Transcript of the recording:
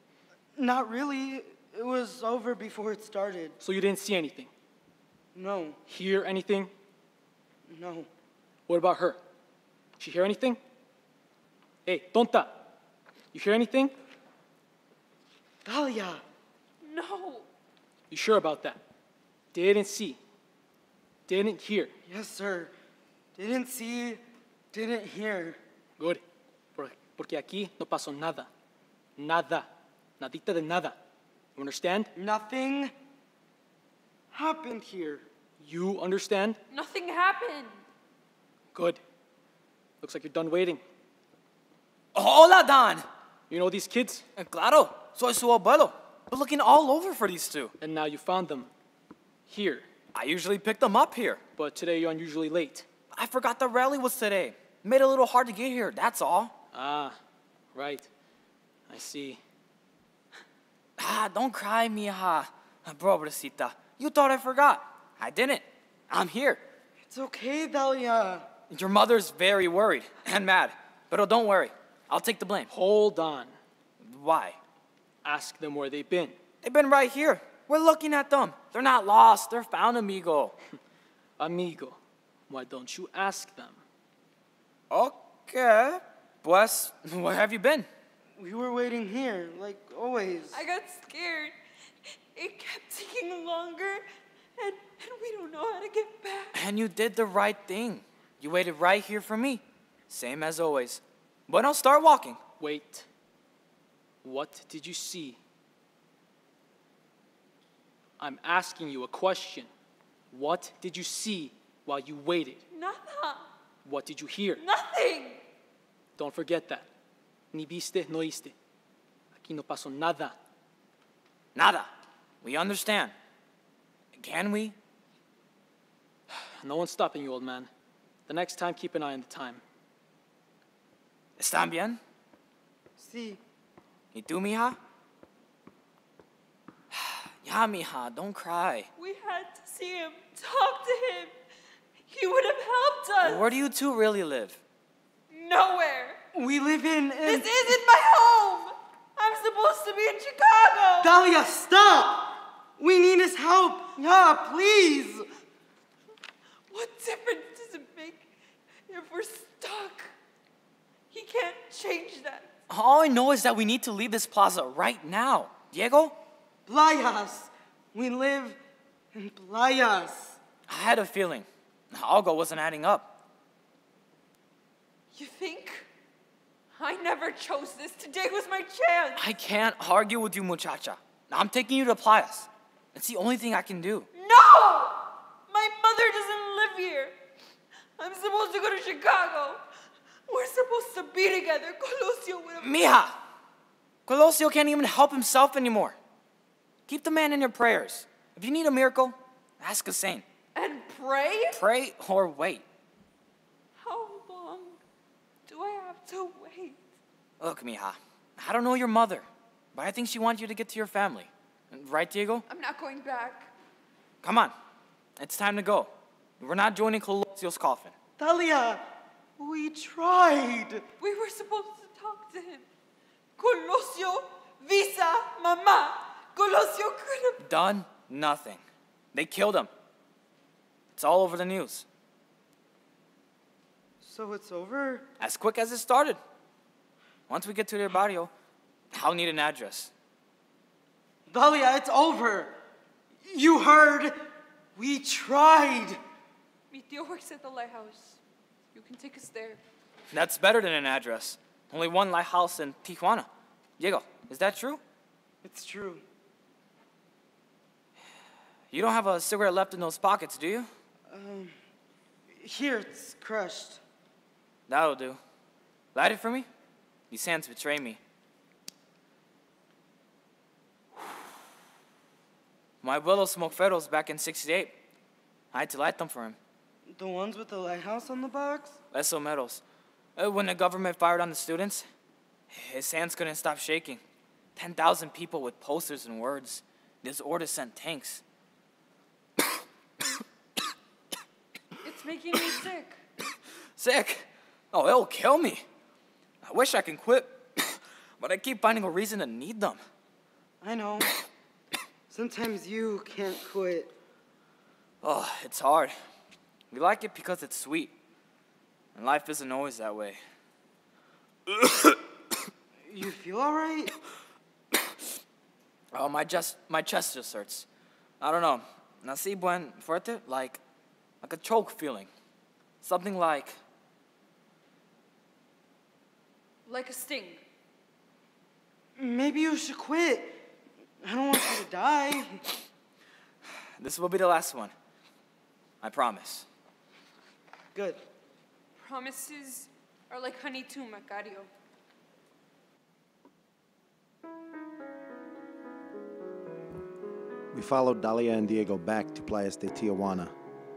not really. It was over before it started. So you didn't see anything? No, Hear anything? no. What about her? Did she hear anything? Hey, tonta. You hear anything? Dahlia, No. You sure about that? Didn't see. Didn't hear. yes, sir. Didn't see, didn't hear. Good. Por- Porque aquí no pasó nada. Nada. Nadita de nada. You understand? Nothing happened here. You understand? Nothing happened. Good. Looks like you're done waiting. Hola, Don. You know these kids? Eh, Claro, soy su abuelo. Been looking all over for these two. And now you found them. Here. I usually pick them up here. But today you're unusually late. I forgot the rally was today. Made it a little hard to get here, that's all. Ah, right. I see. Ah, don't cry, mija. Pobrecita. You thought I forgot. I didn't. I'm here. It's okay, Dahlia. Your mother's very worried and mad. But don't worry. I'll take the blame. Hold on. Why? Ask them where they've been. They've been right here. We're looking at them. They're not lost. They're found, amigo. Amigo, why don't you ask them? Okay. Pues, where have you been? We were waiting here, like always. I got scared. It kept taking longer, and, and we don't know how to get back. And you did the right thing. You waited right here for me. Same as always. But I'll start walking. Wait. What did you see? I'm asking you a question. What did you see while you waited? Nada. What did you hear? Nothing. Don't forget that. Ni viste, no oíste. Aquí no pasó nada. Nada. We understand. Can we? No one's stopping you, old man. The next time, keep an eye on the time. ¿Están bien? Sí. ¿Y tú, mija? Ya, mija, don't cry. We had to see him, talk to him. He would have helped us. Where do you two really live? Nowhere. We live in. in... This isn't my home. I'm supposed to be in Chicago. Dahlia, stop! We need his help. Yeah, please. What difference does it make if we're stuck? He can't change that. All I know is that we need to leave this plaza right now. Diego? Playas. We live in Playas. I had a feeling. Algo wasn't adding up. You think? I never chose this. Today was my chance. I can't argue with you, muchacha. I'm taking you to Playas. It's the only thing I can do. No! My mother doesn't live here. I'm supposed to go to Chicago. We're supposed to be together. Colosio would have. Mija! Colosio can't even help himself anymore. Keep the man in your prayers. If you need a miracle, ask a saint. And pray? Pray or wait. How long do I have to wait? Look, Mija, I don't know your mother, but I think she wants you to get to your family. Right, Diego? I'm not going back. Come on. It's time to go. We're not joining Colosio's coffin. Dahlia, we tried. We were supposed to talk to him. Colosio, Visa, Mama. Colosio could have. Done nothing. They killed him. It's all over the news. So it's over? As quick as it started. Once we get to their barrio, I'll need an address. Dahlia, it's over. You heard. We tried. Mi tío works at the lighthouse. You can take us there. That's better than an address. Only one lighthouse in Tijuana. Diego, is that true? It's true. You don't have a cigarette left in those pockets, do you? Um, here, it's crushed. That'll do. Light it for me? These hands betray me. My abuelo smoked Faros back in 68. I had to light them for him. The ones with the lighthouse on the box? Esos meros. Uh, When the government fired on the students, his hands couldn't stop shaking. 10,000 people with posters and words. Díaz Ordaz sent tanks. It's making me sick. Sick? Oh, it'll kill me. I wish I can quit, but I keep finding a reason to need them. I know. Sometimes you can't quit. Oh, it's hard. We like it because it's sweet. And life isn't always that way. You feel alright? Oh, my chest, my chest just hurts. I don't know. Nací buen fuerte, like, like a choke feeling. Something like, Like a sting. Maybe you should quit. I don't want you to die. this will be the last one. I promise. Good. Promises are like honey too, Macario. We followed Dalia and Diego back to Playas de Tijuana.